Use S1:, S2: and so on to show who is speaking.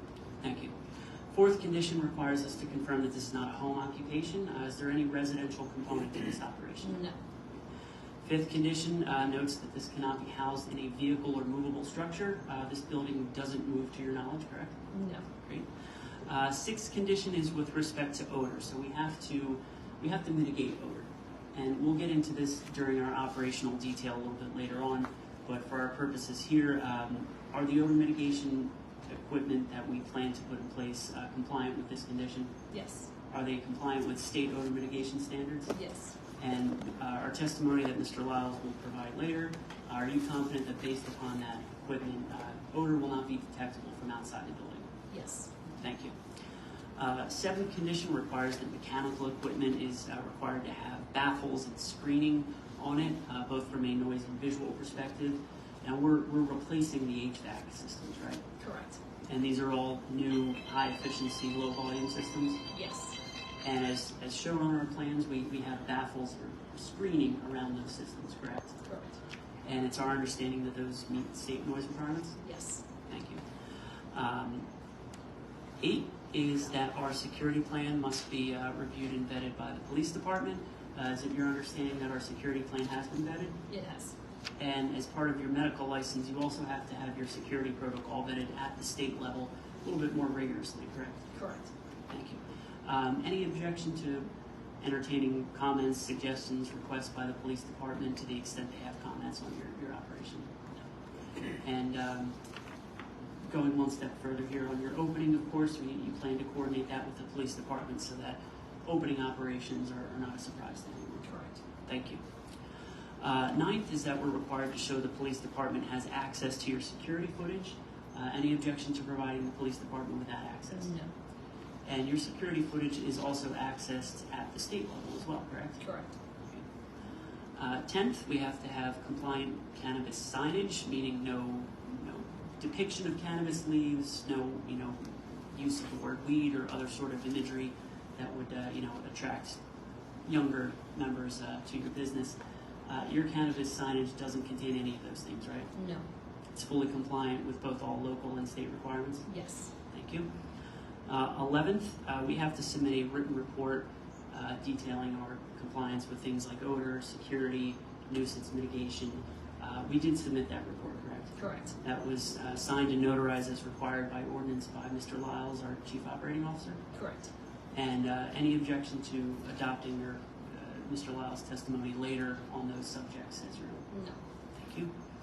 S1: Thank you. Fourth condition requires us to confirm that this is not a home occupation. Uh, Is there any residential component to this operation?
S2: No.
S1: Fifth condition uh, notes that this cannot be housed in a vehicle or movable structure. Uh, This building doesn't move to your knowledge, correct?
S2: No.
S1: Great. Uh, Sixth condition is with respect to odor, so we have to, we have to mitigate odor. And we'll get into this during our operational detail a little bit later on, but for our purposes here, um, are the odor mitigation equipment that we plan to put in place uh, compliant with this condition?
S2: Yes.
S1: Are they compliant with state odor mitigation standards?
S2: Yes.
S1: And uh, our testimony that Mr. Lyles will provide later, are you confident that based upon that equipment, uh, odor will not be detectable from outside the building?
S2: Yes.
S1: Thank you. Uh, Seventh condition requires that mechanical equipment is uh, required to have baffles and screening on it, uh, both from a noise and visual perspective. Now, we're, we're replacing the HVAC systems, right?
S2: Correct.
S1: And these are all new, high-efficiency, low-volume systems.
S2: Yes.
S1: And as, as shown on our plans, we, we have baffles or screening around those systems, correct?
S2: Correct.
S1: And it's our understanding that those meet state noise requirements?
S2: Yes.
S1: Thank you. Um, Eight is that our security plan must be uh, reviewed and vetted by the police department. Uh, Is it your understanding that our security plan has been vetted?
S2: It has.
S1: And as part of your medical license, you also have to have your security protocol vetted at the state level a little bit more rigorously, correct?
S2: Correct.
S1: Thank you. Um, Any objection to entertaining comments, suggestions, requests by the police department to the extent they have comments on your, your operation? And um, going one step further here on your opening, of course, we- you plan to coordinate that with the police department so that opening operations are are not a surprise to anyone.
S2: Correct.
S1: Thank you. Uh, Ninth is that we're required to show the police department has access to your security footage. Uh, Any objection to providing the police department with that access?
S2: No.
S1: And your security footage is also accessed at the state level as well, correct?
S2: Correct.
S1: Uh, tenth, we have to have compliant cannabis signage, meaning no, no depiction of cannabis leaves, no, you know, use of the word weed or other sort of imagery that would, uh, you know, attract younger members uh, to your business. Uh, your cannabis signage doesn't contain any of those things, right?
S2: No.
S1: It's fully compliant with both all local and state requirements.
S2: Yes.
S1: Thank you. Uh, Eleventh, we have to submit a written report uh, detailing our compliance with things like odor, security, nuisance mitigation. Uh, We did submit that report, correct?
S2: Correct.
S1: That was uh, signed and notarized as required by ordinance by Mr. Lyles, our Chief Operating Officer.
S2: Correct.
S1: And uh, any objection to adopting your, uh, Mr. Lyles' testimony later on those subjects as your own?
S2: No.
S1: Thank you.